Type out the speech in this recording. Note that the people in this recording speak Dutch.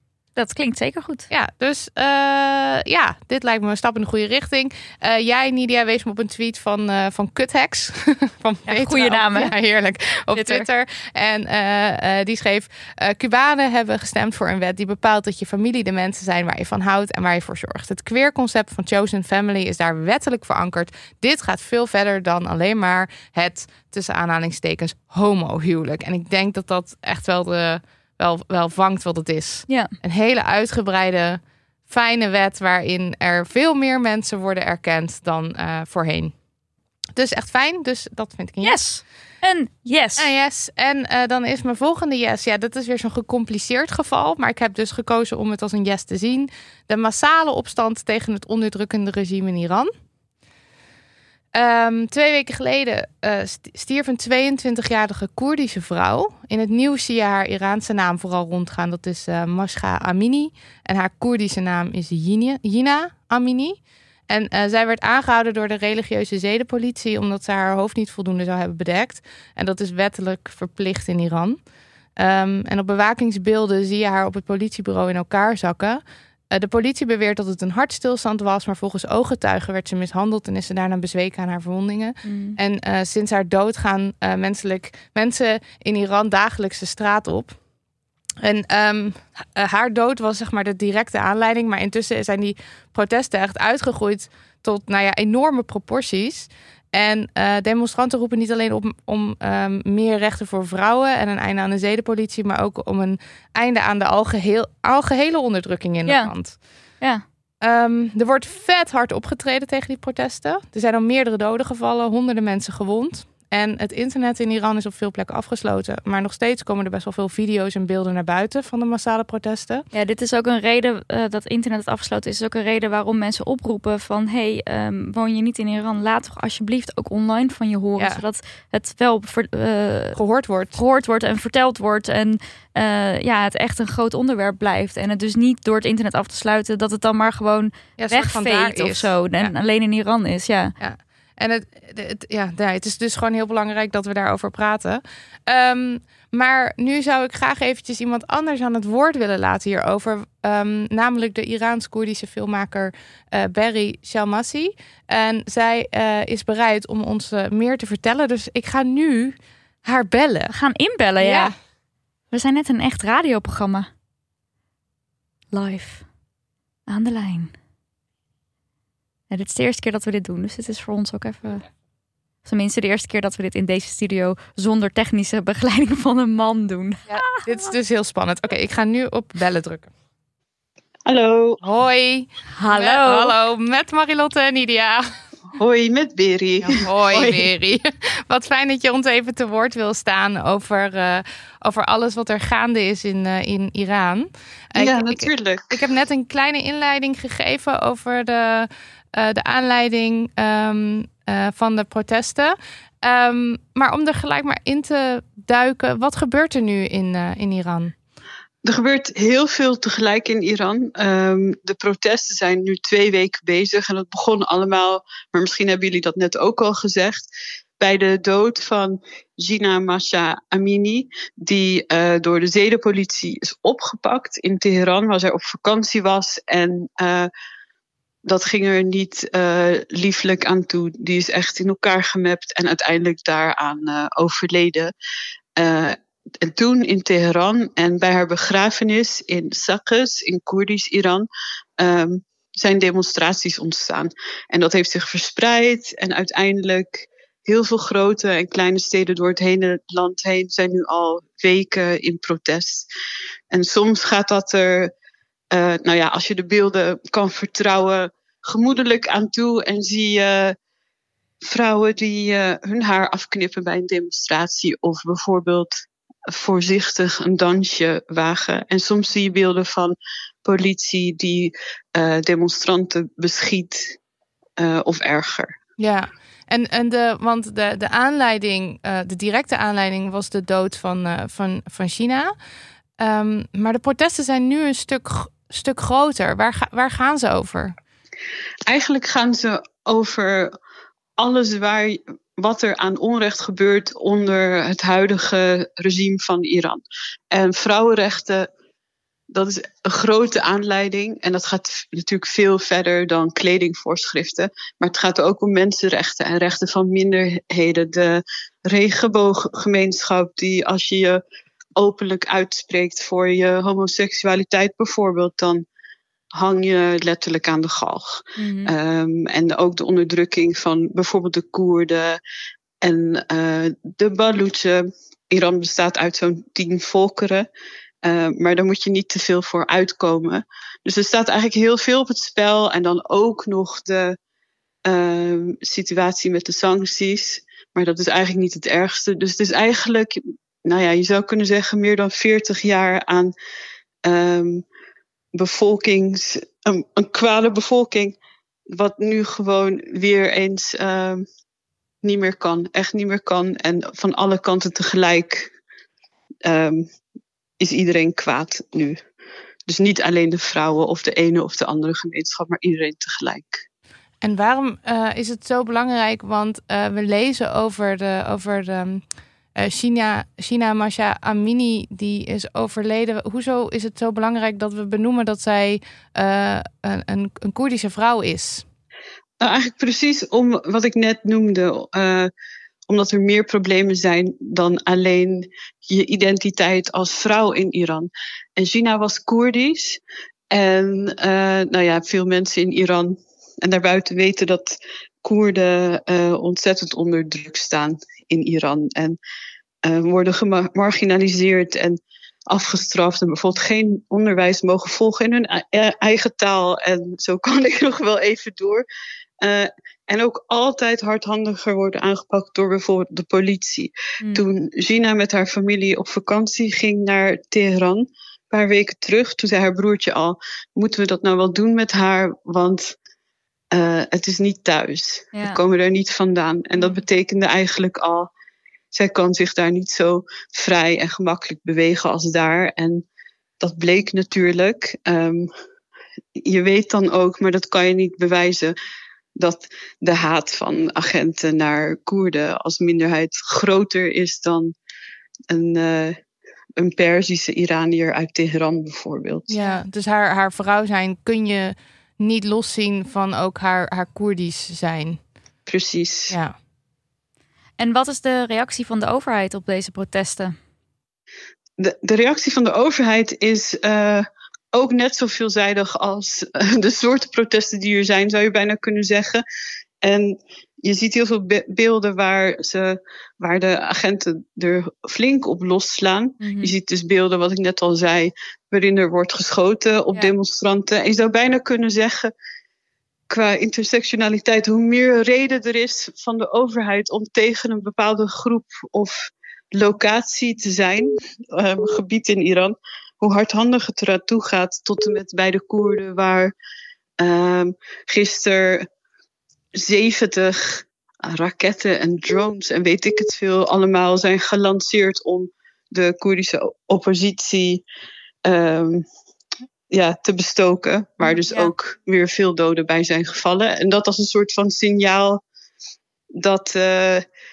Dat klinkt zeker goed. Ja, dus eh, ja, dit lijkt me een stap in de goede richting. Eh, jij, Nidia, wees me op een tweet van, eh van Kuthex. van Ja, goede hè? Ja, heerlijk. Op Twitter. Twitter. En die schreef... Cubanen hebben gestemd voor een wet die bepaalt dat je familie de mensen zijn waar je van houdt en waar je voor zorgt. Het queer-concept van Chosen Family is daar wettelijk verankerd. Dit gaat veel verder dan alleen maar het, tussen aanhalingstekens, homohuwelijk. En ik denk dat dat echt wel, de, wel, wel vangt wat het is Ja. een hele uitgebreide, fijne wet waarin er veel meer mensen worden erkend dan eh, voorheen. Dus echt fijn. Dus dat vind ik een yes. Yes. En yes. En yes. En eh, dan is mijn volgende yes. Ja, dat is weer zo'n gecompliceerd geval. Maar ik heb dus gekozen om het als een yes te zien. De massale opstand tegen het onderdrukkende regime in Iran. Ehm, twee weken geleden eh, st- stierf een 22-jarige Koerdische vrouw. In het nieuws zie je haar Iraanse naam vooral rondgaan. Dat is Masha Amini. En haar Koerdische naam is Yina Amini. En eh, zij werd aangehouden door de religieuze zedenpolitie... omdat ze haar hoofd niet voldoende zou hebben bedekt. En dat is wettelijk verplicht in Iran. Ehm, en op bewakingsbeelden zie je haar op het politiebureau in elkaar zakken. Eh, de politie beweert dat het een hartstilstand was... maar volgens ooggetuigen werd ze mishandeld... en is ze daarna bezweken aan haar verwondingen. Mm. En eh, sinds haar dood gaan eh, menselijk, mensen in Iran dagelijks de straat op. En ehm, eh, haar dood was zeg maar de directe aanleiding. Maar intussen zijn die protesten echt uitgegroeid tot nou ja, enorme proporties. En eh, demonstranten roepen niet alleen op om ehm, meer rechten voor vrouwen en een einde aan de zedenpolitie, maar ook om een einde aan de algeheel, algehele onderdrukking in Ja. land. Ja. Ehm, er wordt vet hard opgetreden tegen die protesten. Er zijn al meerdere doden gevallen, honderden mensen gewond. En het internet in Iran is op veel plekken afgesloten. Maar nog steeds komen er best wel veel video's en beelden naar buiten van de massale protesten. Ja, dit is ook een reden uh, dat internet het afgesloten is. is ook een reden waarom mensen oproepen van... hey, um, woon je niet in Iran? Laat toch alsjeblieft ook online van je horen. Ja. Zodat het wel ver, uh, gehoord wordt. Gehoord wordt en verteld wordt. En uh, ja, het echt een groot onderwerp blijft. En het dus niet door het internet af te sluiten... dat het dan maar gewoon ja, wegveet of zo. En alleen in Iran is, ja. ja. En het, het, ja, het is dus gewoon heel belangrijk dat we daarover praten. Um, maar nu zou ik graag eventjes iemand anders aan het woord willen laten hierover. Um, namelijk de Iraans-Koerdische filmmaker uh, Berry Shalmassi. En zij uh, is bereid om ons uh, meer te vertellen. Dus ik ga nu haar bellen. We gaan inbellen, ja. ja. We zijn net een echt radioprogramma. Live. Aan de lijn. Ja, dit is de eerste keer dat we dit doen, dus het is voor ons ook even. Tenminste, de eerste keer dat we dit in deze studio zonder technische begeleiding van een man doen. Ja, dit is dus heel spannend. Oké, ik ga nu op bellen drukken. Hallo. Hoi. Hallo. Met, hallo, met Marilotte en Nidia. Hoi, met Berry. Ja, hoi, hoi. Berry. Wat fijn dat je ons even te woord wil staan over, uh, over alles wat er gaande is in, uh, in Iran. Uh, ja, ik, natuurlijk. Ik, ik, heb net een kleine inleiding gegeven over de uh, de aanleiding um, uh, van de protesten. Um, maar om er gelijk maar in te duiken, wat gebeurt er nu in, uh, in Iran? Er gebeurt heel veel tegelijk in Iran. Um, de protesten zijn nu twee weken bezig en dat begon allemaal, maar misschien hebben jullie dat net ook al gezegd, bij de dood van Gina Masha Amini, die door de zedenpolitie is opgepakt in Teheran, waar zij op vakantie was en dat ging er niet uh, lieflijk aan toe. Die is echt in elkaar gemapt en uiteindelijk daaraan uh, overleden. Uh, en toen in Teheran en bij haar begrafenis in Sakhes, in Koerdisch Iran, um, zijn demonstraties ontstaan. En dat heeft zich verspreid en uiteindelijk heel veel grote en kleine steden door het hele land heen zijn nu al weken in protest. En soms gaat dat er uh, nou ja, als je de beelden kan vertrouwen, gemoedelijk aan toe en zie je vrouwen die uh, hun haar afknippen bij een demonstratie of bijvoorbeeld voorzichtig een dansje wagen. En soms zie je beelden van politie die uh, demonstranten beschiet of erger. Ja, en, en de, want de, de aanleiding, de directe aanleiding was de dood van, van, van China. Um, maar de protesten zijn nu een stuk stuk groter. Waar, waar gaan ze over? Eigenlijk gaan ze over alles waar, wat er aan onrecht gebeurt onder het huidige regime van Iran. En vrouwenrechten, dat is een grote aanleiding. En dat gaat natuurlijk veel verder dan kledingvoorschriften. Maar het gaat ook om mensenrechten en rechten van minderheden. De regenbooggemeenschap, die als je je openlijk uitspreekt voor je homoseksualiteit bijvoorbeeld, dan hang je letterlijk aan de galg. Mm -hmm. um, en ook de onderdrukking van bijvoorbeeld de Koerden en uh, de Baluchen. Iran bestaat uit zo'n tien volkeren. Uh, maar daar moet je niet te veel voor uitkomen. Dus er staat eigenlijk heel veel op het spel. En dan ook nog de uh, situatie met de sancties. Maar dat is eigenlijk niet het ergste. Dus het is eigenlijk nou ja, je zou kunnen zeggen, meer dan 40 jaar aan um, bevolkings, een, een kwade bevolking, wat nu gewoon weer eens um, niet meer kan, echt niet meer kan. En van alle kanten tegelijk um, is iedereen kwaad nu. Dus niet alleen de vrouwen of de ene of de andere gemeenschap, maar iedereen tegelijk. En waarom uh, is het zo belangrijk? Want uh, we lezen over de, over de uh, China, China Masha Amini, die is overleden. Hoezo is het zo belangrijk dat we benoemen dat zij uh, een, een, een Koerdische vrouw is? Nou, eigenlijk precies om wat ik net noemde. Uh, omdat er meer problemen zijn dan alleen je identiteit als vrouw in Iran. En China was Koerdisch. En nou ja, veel mensen in Iran en daarbuiten weten dat Koerden ontzettend onder druk staan in Iran. En uh, worden gemarginaliseerd en afgestraft. En bijvoorbeeld geen onderwijs mogen volgen in hun eigen taal. En zo kan ik nog wel even door. Uh, En ook altijd hardhandiger worden aangepakt door bijvoorbeeld de politie. Hmm. Toen Gina met haar familie op vakantie ging naar Teheran, een paar weken terug, toen zei haar broertje al: Moeten we dat nou wel doen met haar? Want eh, het is niet thuis. Ja. We komen er niet vandaan. En dat betekende eigenlijk al: zij kan zich daar niet zo vrij en gemakkelijk bewegen als daar. En dat bleek natuurlijk. Ehm, je weet dan ook, maar dat kan je niet bewijzen, dat de haat van agenten naar Koerden als minderheid groter is dan een, eh, een Perzische Iranier uit Teheran bijvoorbeeld. Ja, dus haar, haar vrouw zijn kun je niet loszien van ook haar, haar Koerdisch zijn. Precies. Ja. En wat is de reactie van de overheid op deze protesten? De, de reactie van de overheid is eh, ook net zo veelzijdig als eh, de soorten protesten die er zijn, zou je bijna kunnen zeggen. En je ziet heel veel be- beelden waar, ze, waar de agenten er flink op losslaan. Mhm. Je ziet dus beelden, wat ik net al zei, waarin er wordt geschoten op Ja. demonstranten. En je zou bijna kunnen zeggen, qua intersectionaliteit, hoe meer reden er is van de overheid om tegen een bepaalde groep of locatie te zijn, eh, gebied in Iran, hoe hardhandig het eraan toe gaat, tot en met bij de Koerden, waar ehm gisteren 70 raketten en drones en weet ik het veel allemaal zijn gelanceerd om de Koerdische oppositie ehm, ja, te bestoken. Waar dus Ja. ook weer veel doden bij zijn gevallen. En dat als een soort van signaal dat, eh,